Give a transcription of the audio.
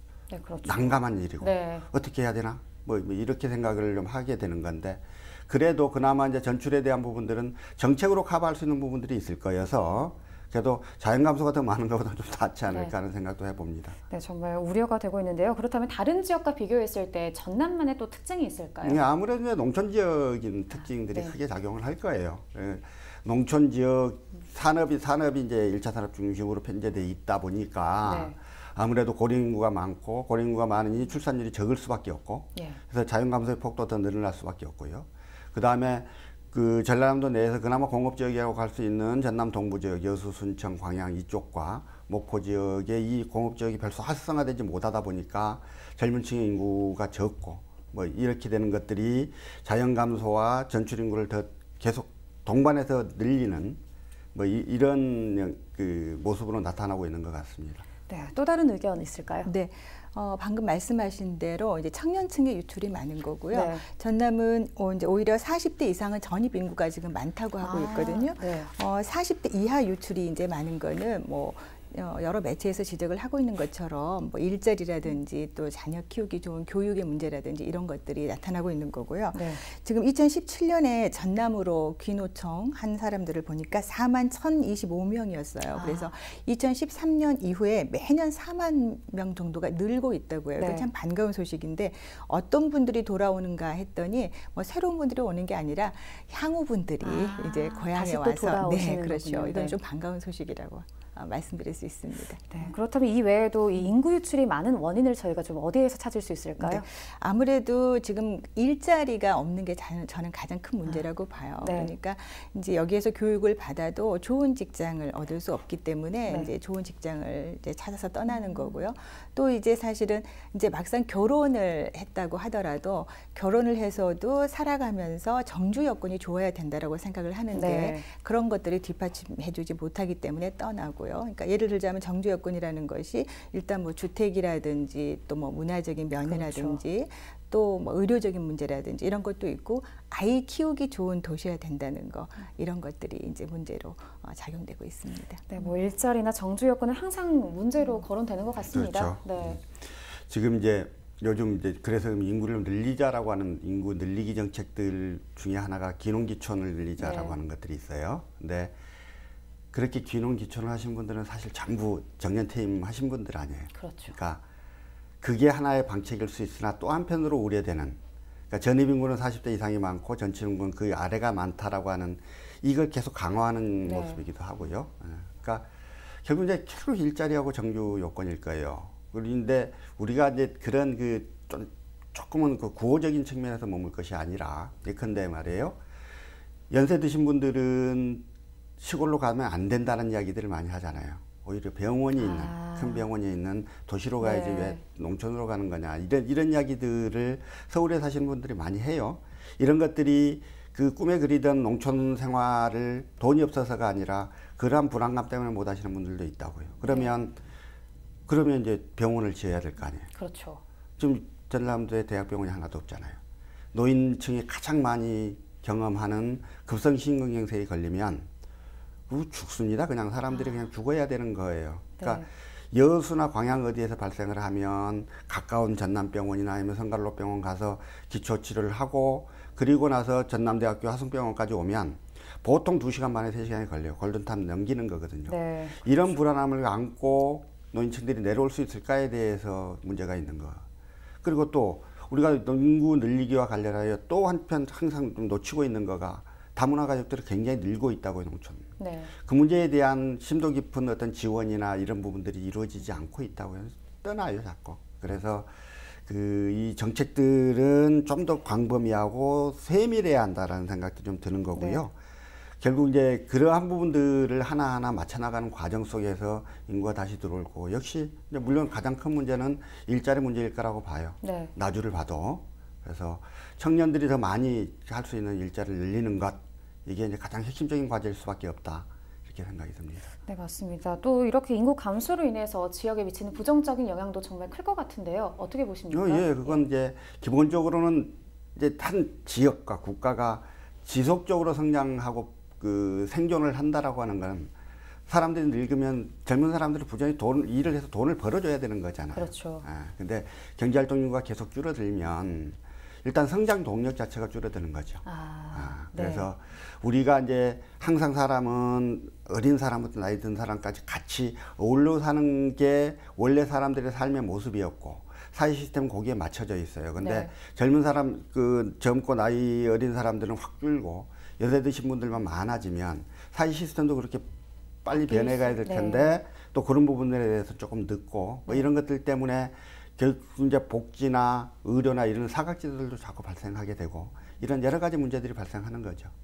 네, 그렇죠. 난감한 일이고 네. 어떻게 해야 되나 뭐, 뭐 이렇게 생각을 좀 하게 되는 건데 그래도 그나마 이제 전출에 대한 부분들은 정책으로 커버할 수 있는 부분들이 있을 거여서 그래도 자연 감소가 더 많은 것보다 좀 낫지 않을까 네. 하는 생각도 해봅니다. 네, 정말 우려가 되고 있는데요. 그렇다면 다른 지역과 비교했을 때 전남만의 또 특징이 있을까요? 네, 아무래도 농촌 지역인 특징들이 네. 크게 작용을 할 거예요. 예, 농촌 지역 산업이 산업이 이제 일차 산업 중심으로 편제돼 있다 보니까 네. 아무래도 고령인구가 많고 고령인구가 많으니 출산율이 적을 수밖에 없고 예. 그래서 자연 감소의 폭도 더 늘어날 수밖에 없고요. 그 다음에 그 전라남도 내에서 그나마 공업 지역이라고 할 수 있는 전남 동부 지역, 여수, 순천, 광양 이쪽과 목포 지역의 이 공업 지역이 별로 활성화되지 못하다 보니까 젊은 층의 인구가 적고 뭐 이렇게 되는 것들이 자연 감소와 전출 인구를 더 계속 동반해서 늘리는 뭐 이, 런 그 모습으로 나타나고 있는 것 같습니다. 네, 또 다른 의견 있을까요? 네. 어, 방금 말씀하신 대로 이제 청년층의 유출이 많은 거고요. 네. 전남은 어, 이제 오히려 40대 이상은 전입 인구가 지금 많다고 하고 아, 있거든요. 아, 네. 어, 40대 이하 유출이 이제 많은 거는 뭐 어, 여러 매체에서 지적을 하고 있는 것처럼 뭐 일자리라든지 또 자녀 키우기 좋은 교육의 문제라든지 이런 것들이 나타나고 있는 거고요. 네. 지금 2017년에 전남으로 귀노청 한 사람들을 보니까 4만 1,025명이었어요. 아. 그래서 2013년 이후에 매년 4만 명 정도가 늘고 있다고요. 네. 참 반가운 소식인데 어떤 분들이 돌아오는가 했더니 뭐 새로운 분들이 오는 게 아니라 향후 분들이 아. 이제 고향에 와서 네, 그렇죠. 거군요. 이건 네. 좀 반가운 소식이라고 어, 말씀드릴 수 있습니다. 네, 그렇다면 이 외에도 이 인구 유출이 많은 원인을 저희가 좀 어디에서 찾을 수 있을까요? 네, 아무래도 지금 일자리가 없는 게 저는 가장 큰 문제라고 아, 봐요. 네. 그러니까 이제 여기에서 교육을 받아도 좋은 직장을 얻을 수 없기 때문에 네. 이제 좋은 직장을 이제 찾아서 떠나는 음. 거고요. 또 이제 사실은 이제 막상 결혼을 했다고 하더라도 결혼을 해서도 살아가면서 정주 여건이 좋아야 된다라고 생각을 하는데 네. 그런 것들이 뒷받침해주지 못하기 때문에 떠나고 요. 거고요. 그러니까 예를 들자면 정주 여건이라는 것이 일단 뭐 주택이라든지 또 뭐 문화적인 면이라든지 그렇죠. 또뭐 의료적인 문제라든지 이런 것도 있고 아이 키우기 좋은 도시가 된다는 거 이런 것들이 이제 문제로 어, 작용되고 있습니다. 네, 뭐 일자리나 정주 여건은 항상 문제로 거론되는 것 같습니다. 그렇죠. 네. 지금 이제 요즘 이제 그래서 인구를 늘리자라고 하는 인구 늘리기 정책들 중에 하나가 기농기촌을 늘리자라고 네. 하는 것들이 있어요. 근데 그렇게 귀농 기촌을 하신 분들은 사실 전부 정년퇴임 하신 분들 아니에요. 그렇죠. 그러니까 그게 하나의 방책일 수 있으나 또 한편으로 우려되는 그러니까 전입 인구는 40대 이상이 많고 전체 인구는 그 아래가 많다라고 하는 이걸 계속 강화하는 네. 모습이기도 하고요. 예. 그러니까 결국 이제 결국 일자리하고 정규 요건일 거예요. 그런데 우리가 이제 그런 그 좀 조금은 그 구호적인 측면에서 머물 것이 아니라 예컨대 말이에요. 연세 드신 분들은 시골로 가면 안 된다는 이야기들을 많이 하잖아요. 오히려 병원이 있는 아. 큰 병원이 있는 도시로 가야지 네. 왜 농촌으로 가는 거냐 이런 이런 이야기들을 서울에 사시는 분들이 많이 해요. 이런 것들이 그 꿈에 그리던 농촌 생활을 돈이 없어서가 아니라 그러한 불안감 때문에 못 하시는 분들도 있다고요. 그러면 네. 그러면 이제 병원을 지어야 될 거 아니에요. 그렇죠. 지금 전남도에 대학병원이 하나도 없잖아요. 노인층이 가장 많이 경험하는 급성심근경색이 걸리면 죽습니다. 그냥 사람들이 아. 그냥 죽어야 되는 거예요. 그러니까 네. 여수나 광양 어디에서 발생을 하면 가까운 전남병원이나 아니면 성갈로병원 가서 기초치료를 하고 그리고 나서 전남대학교 하승병원까지 오면 보통 두시간 만에 세시간이 걸려요. 골든타임 넘기는 거거든요. 네. 이런 불안함을 안고 노인층들이 내려올 수 있을까에 대해서 문제가 있는 거. 그리고 또 우리가 인구 늘리기와 관련하여 또 한편 항상 좀 놓치고 있는 거가 다문화 가족들이 굉장히 늘고 있다고요, 농촌. 네. 그 문제에 대한 심도 깊은 어떤 지원이나 이런 부분들이 이루어지지 않고 있다고요. 떠나요, 자꾸. 그래서 그 이 정책들은 좀 더 광범위하고 세밀해야 한다라는 생각도 좀 드는 거고요. 네. 결국 이제 그러한 부분들을 하나하나 맞춰나가는 과정 속에서 인구가 다시 들어올고 역시 물론 가장 큰 문제는 일자리 문제일 거라고 봐요. 네. 나주를 봐도 그래서 청년들이 더 많이 할 수 있는 일자리를 늘리는 것 이게 이제 가장 핵심적인 과제일 수밖에 없다. 이렇게 생각이 듭니다. 네, 맞습니다. 또 이렇게 인구 감소로 인해서 지역에 미치는 부정적인 영향도 정말 클 것 같은데요. 어떻게 보십니까? 어, 예, 그건 이제 기본적으로는 이제 한 지역과 국가가 지속적으로 성장하고 그 생존을 한다라고 하는 건 사람들이 늙으면 젊은 사람들이 부정히 돈 일을 해서 돈을 벌어줘야 되는 거잖아요. 그렇죠. 아, 근데 경제 활동 인구가 계속 줄어들면 일단 성장 동력 자체가 줄어드는 거죠. 아, 아, 그래서 네. 우리가 이제 항상 사람은 어린 사람부터 나이 든 사람까지 같이 어울려 사는 게 원래 사람들의 삶의 모습이었고 사회 시스템은 거기에 맞춰져 있어요. 근데 네. 젊은 사람 그 젊고 나이 어린 사람들은 확 줄고 연세 드신 분들만 많아지면 사회 시스템도 그렇게 빨리 변해가야 될 네. 텐데 네. 또 그런 부분들에 대해서 조금 늦고 뭐 이런 것들 때문에 결국 이제 복지나 의료나 이런 사각지들도 자꾸 발생하게 되고 이런 여러 가지 문제들이 발생하는 거죠.